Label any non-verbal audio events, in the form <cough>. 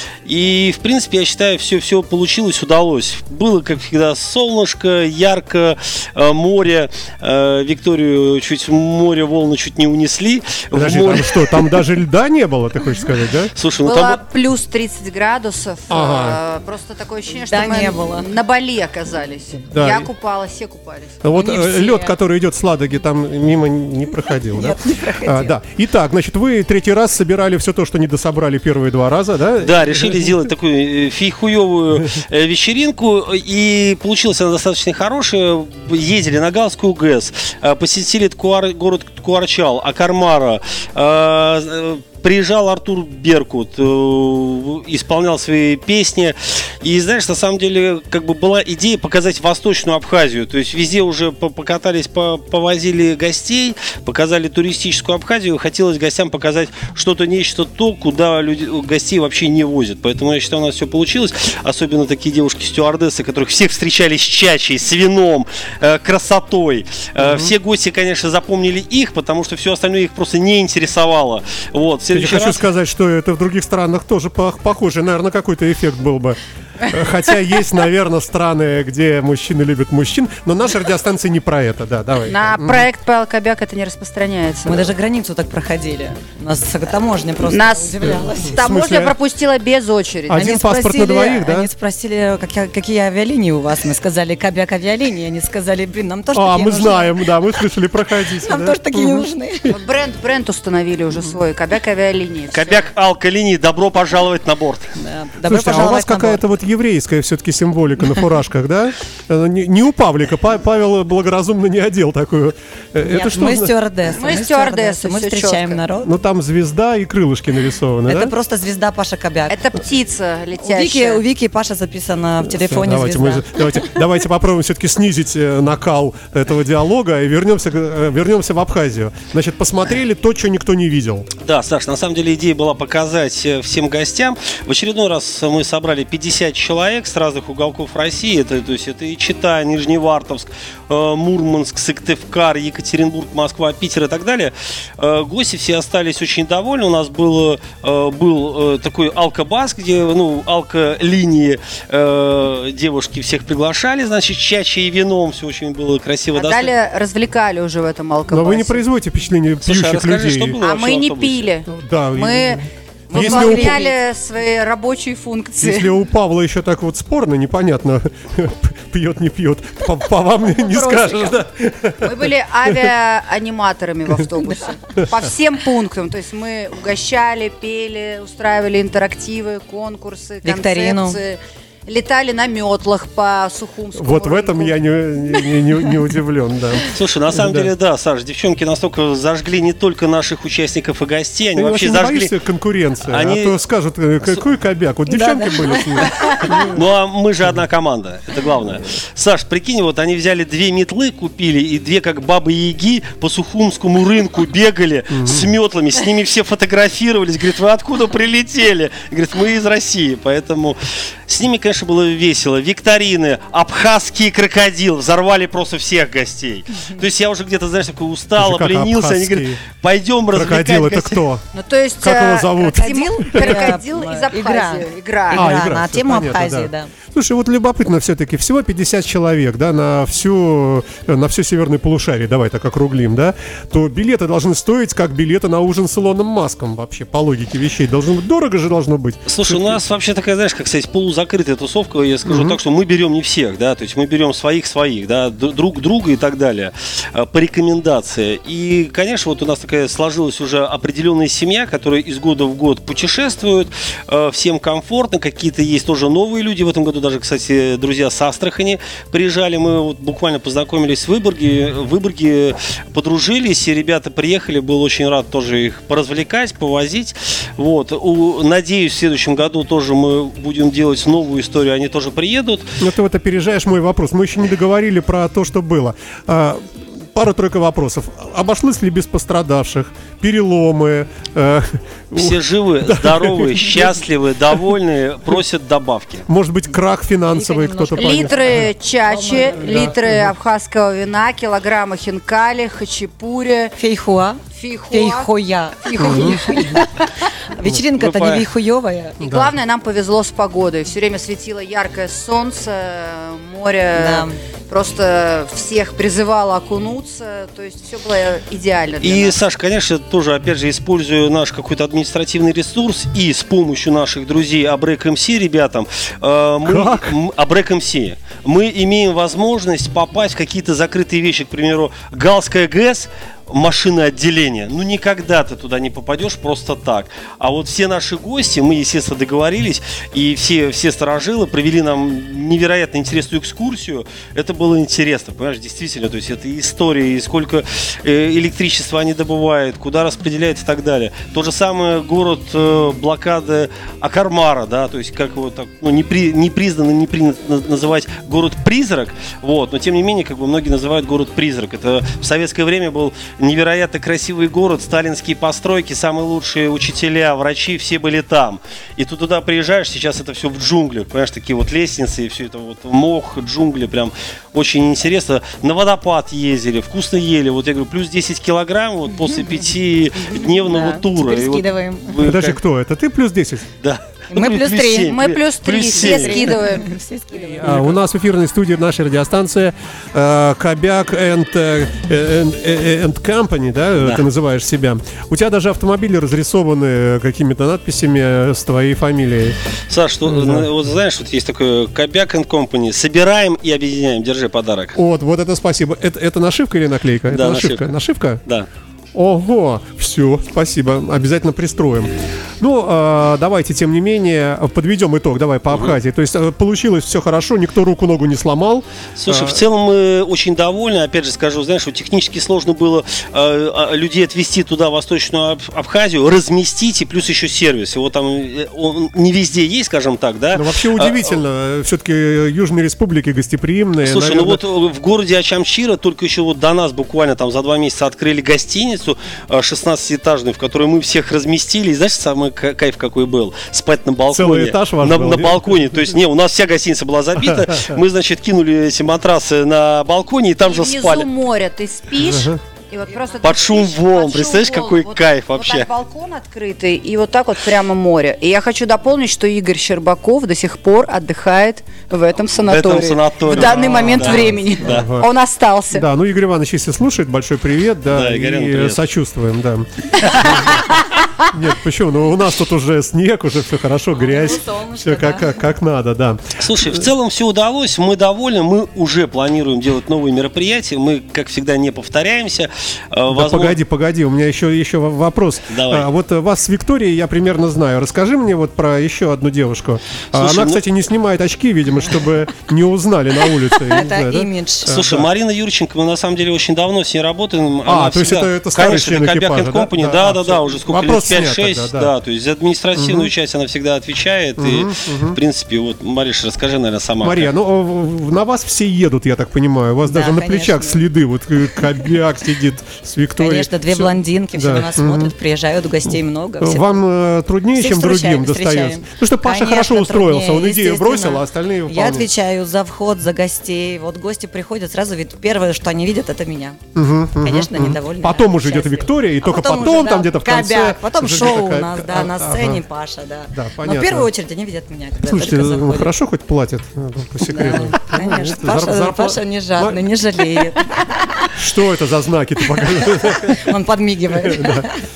И, в принципе, я считаю, все, все получилось, удалось. Было, как всегда, солнышко, ярко, э, море. Э, Викторию чуть море волны чуть не унесли. Подожди, море- там что, там даже льда не было, ты хочешь сказать, да? Слушай, ну Было там... плюс 30 градусов. Ага. э, Просто такое ощущение, Да, что мы не было. на Бали оказались. Да. Я купалась, все купались. Вот Не э, все. лед, который идет с Ладоги, там мимо не проходил, да? Нет, не проходил. А, да. Итак, значит, вы третий раз собирали все то, что не дособрали первые два раза, да? Да, решили сделать такую э, фейхуевую э, вечеринку, и получилась она достаточно хорошая. Ездили на Галскую ГЭС, э, посетили Ткуар- город Ткуарчал, Акармара, Приезжал Артур Беркут, э, исполнял свои песни. И знаешь, на самом деле, как бы была идея показать Восточную Абхазию. То есть везде уже по- покатались, по- повозили гостей, показали туристическую Абхазию. Хотелось гостям показать что-то, нечто то, куда люди, гостей вообще не возят. Поэтому я считаю, у нас все получилось. Особенно такие девушки-стюардессы, которых всех встречали с чачей, с вином, э, красотой. Э, Все гости, конечно, запомнили их, потому что все остальное их просто не интересовало. Вот, Я следующий хочу раз- сказать, что это в других странах тоже пох- похоже. Наверное, какой-то эффект был бы. Э, Хотя есть, наверное, страны, где мужчины любят мужчин, но наша радиостанция не про это, да, давай. На проект Павел Кобяк это не распространяется. Мы даже границу так проходили. Нас таможня просто Нас удивлялась. таможня пропустила без очереди. Один паспорт на двоих, да? Они спросили, какие, какие авиалинии у вас. Мы сказали, кабяк авиалинии. Они сказали, блин, нам тоже А, такие мы нужны. знаем, да, мы слышали, проходите. Нам да. тоже такие нужны. Бренд, бренд установили уже свой. Кобяк авиалинии. Всё. Кобяк Алкалини, добро пожаловать на борт. Да. Добро Слушайте, а у вас какая-то вот еврейская все-таки символика на фуражках, да? Э, Не не у Павлика. Па- Павел благоразумно не одел такую. Э. Нет, Это что? мы стюардессы. Мы стюардессы, Мы встречаем народ. Ну там звезда и крылышки нарисованы, Это просто звезда Паша Кобяк. Это птица У Вики, летящая. у Вики и Паша записано в телефоне давайте, мы, звезда. давайте, давайте попробуем все-таки снизить э, накал этого диалога и вернемся, вернемся в Абхазию. Значит, посмотрели то, что никто не видел. Да, Саш, на самом деле идея была показать э, всем гостям. В очередной раз мы собрали 50 человек с разных уголков России. Это, то есть это и Чита, Нижневартовск, э, Мурманск, Сыктывкар, Екатеринбург, Москва, Питер и так далее. Э, Гости все остались очень довольны. У нас был э, такой алкобас, где ну, алко-линии девушки всех приглашали, значит, чачи и вином. Все очень было красиво. А достойно. далее развлекали уже в этом Но алкобасе. вы не производите впечатление Слушай, а пьющих расскажи, людей. что было А мы не автобусе? пили. Да, Мы Если выполняли свои рабочие функции. Если у Павла еще так вот спорно, непонятно, <laughs> пьет, не пьет, по, по вам не, не скажешь, да? Мы были авиааниматорами в автобусе. По всем пунктам. То есть мы угощали, пели, устраивали интерактивы, конкурсы, Викторину. Летали на метлах по Сухумскому Вот в этом я не, не, не- не удивлен, да. Слушай, на самом Да. деле, да, Саш, девчонки настолько зажгли не только наших участников и гостей, они Ты вообще зажгли. боишься конкуренции? Они- А то скажут, э, какой кобяк. Вот девчонки были с ним. <laughs> Ну а мы же одна команда, это главное. Саш, прикинь, вот они взяли две метлы, купили, и две как бабы Яги по Сухумскому рынку бегали с метлами, с ними все фотографировались. Говорит, вы откуда прилетели? Говорит, мы из России, поэтому с ними, конечно, было весело. Викторины, абхазский крокодил, взорвали просто всех гостей. То есть я уже где-то, знаешь, такой устал, обленился. Они говорят, пойдем развлекать Крокодил это гостей». кто? Ну, то есть... Как его э, зовут? Крокодил, крокодил Э, из игра. Абхазии. Игра. Игра. А, на всё тему Абхазии, да. Слушай, вот любопытно все-таки, всего 50 человек, да, на всю, э, на все северное полушарие, давай так округлим, да, то билеты должны стоить, как билеты на ужин с Илоном Маском вообще, по логике вещей. Должно быть, дорого же должно быть. Слушай, у нас вообще такая, знаешь, как сказать, полузакрытая тусовка, я скажу так, что мы берем не всех, да, то есть мы берем своих-своих, да, друг друга и так далее, э, по рекомендации. И, конечно, вот у нас такая сложилась уже определенная семья, которая из года в год путешествует, э, всем комфортно, какие-то есть тоже новые люди, в этом году даже, кстати, друзья с Астрахани приезжали, мы вот буквально познакомились в Выборге, в Выборге подружились, и ребята приехали, был очень рад тоже их поразвлекать, повозить, вот, У- надеюсь, в следующем году тоже мы будем делать новую историю, они тоже приедут, Ну, ты вот опережаешь мой вопрос. Мы еще не договорили про то, что было. А, Пару-тройка вопросов. Обошлось ли без пострадавших? Переломы? э, все живы, <laughs> здоровы, счастливы, довольны, просят добавки. Может быть, крах финансовый кто-то? Литры чачи, литры абхазского вина, килограммы хинкали, хачапури, Фейхуа. фейхуа. Фейхоя. Вечеринка-то не вейхуевая. И главное, нам повезло с погодой. Все время светило яркое солнце, море Да. просто всех призывало окунуться. То есть все было идеально для И, нас. Саш, конечно, тоже, опять же, используя наш какой-то административный ресурс и с помощью наших друзей Абрек МС, ребятам, э, мы, Как? Абрек МС, мы имеем возможность попасть в какие-то закрытые вещи, к примеру, Галская ГЭС, машины отделения. Ну, никогда ты туда не попадешь просто так. А вот все наши гости, мы, естественно, договорились, и все, все сторожилы провели нам невероятно интересную экскурсию. Это было интересно, понимаешь, действительно. То есть это история, и сколько э, электричества они добывают, куда распределяют и так далее. То же самое город э, блокады Акармара, да, то есть как его так, ну, не, при, не признано, не принято на- называть город-призрак, вот, но тем не менее, как бы многие называют город-призрак. Это в советское время был невероятно красивый город, сталинские постройки, самые лучшие учителя, врачи, все были там. И ты туда приезжаешь, сейчас это все в джунглях, понимаешь, такие вот лестницы и все это вот мох, джунгли, прям очень интересно. На водопад ездили, вкусно ели, вот я говорю, плюс 10 килограмм вот после пятидневного Да, тура. теперь вот скидываем. вы Подожди, как- кто? Это ты плюс 10? Да. Мы плюс три. Мы плюс три, все скидываем. Все скидываем. А, у нас в эфирной студии нашей радиостанции э, Кобяк and, э, э, Company, да, ты называешь себя. У тебя даже автомобили разрисованы какими-то надписями с твоей фамилией. Саш, вот знаешь, вот есть такое Кобяк and Company. Собираем и объединяем. Держи подарок. Вот, вот это спасибо. Это, нашивка или наклейка? Да, нашивка. Нашивка? Да. Ого, все, спасибо, обязательно пристроим. Ну, э, давайте, тем не менее, подведем итог, давай, по Абхазии. То есть э, получилось все хорошо, никто руку-ногу не сломал. Слушай, А, в целом мы очень довольны. Опять же скажу, знаешь, что технически сложно было э, э, людей отвезти туда, в Восточную Аб- Абхазию, разместить, и плюс еще сервис. Его там э, он не везде есть, скажем так, да? Ну, вообще А, удивительно, все-таки Южные республики гостеприимные. Слушай, наверное. ну вот э, в городе Ачамчира только еще вот до нас буквально там за два месяца открыли гостиницу э, 16-этажную, в которой мы всех разместили. И знаешь, самый ка- кайф какой был? Спать на балконе. Целый этаж ваш на, был, на балконе. То есть, не, у нас вся гостиница была забита. <laughs> Мы, значит, кинули эти матрасы на балконе и там И же внизу спали. море, ты спишь, и вот просто Под шум волн. Представляешь, волн. какой Вот- кайф вот вообще. так балкон открытый, и вот так вот прямо море. И я хочу дополнить, что Игорь Щербаков до сих пор отдыхает в этом санатории. санатории. В данный момент да, времени. да. <laughs> Он остался. Да, ну Игорь Иванович, если слушает, большой привет, да, Да, Игоряну и привет. сочувствуем, да. <laughs> Нет, почему? Ну, у нас тут уже снег, уже все хорошо, грязь. солнышко, Все как, как, надо, да. Слушай, в целом все удалось, мы довольны, мы уже планируем делать новые мероприятия, мы, как всегда, не повторяемся. Э, Да возможно- погоди, погоди, у меня еще, еще вопрос. Давай. А, вот вас с Викторией я примерно знаю. Расскажи мне вот про еще одну девушку. А, Слушай, Она, ну- кстати, не снимает очки, видимо, чтобы не узнали на улице. Это имидж. Слушай, Марина Юрченко, мы на самом деле очень давно с ней работаем. А, то есть это- это старый член экипажа, да? да, Да, да, а, уже сколько лет, 5-6, тогда, да. да. то есть за административную часть она всегда отвечает, и, в принципе, вот, Мариш, расскажи, наверное, сама. Мария, ну в- в- на вас все едут, я так понимаю. У вас Да, даже на конечно. плечах следы. Вот э, Кобяк сидит с Викторией. Конечно, две Всё. блондинки все Да. на нас смотрят, приезжают, гостей много. все- Вам э, труднее, всех чем встречаем, другим достается. встречаем. Ну что Паша Конечно, хорошо устроился, труднее, он идею бросил, а остальные Я выполняют. отвечаю за вход, за гостей. Вот гости приходят сразу, ведь первое, что они видят, это меня. Конечно, недовольны. Потом уже идет. Виктория, и А только потом, уже, там где-то в конце Кобяк, потом шоу у нас, да, на ага. сцене Паша, да. Да, Но понятно. в первую очередь они видят меня, когда Слушайте, ну, хорошо хоть платят, э, по секрету. Да, Конечно, Ну, Паша, не жадный, не жалеет. Что это за знаки? ты покажи? Он подмигивает.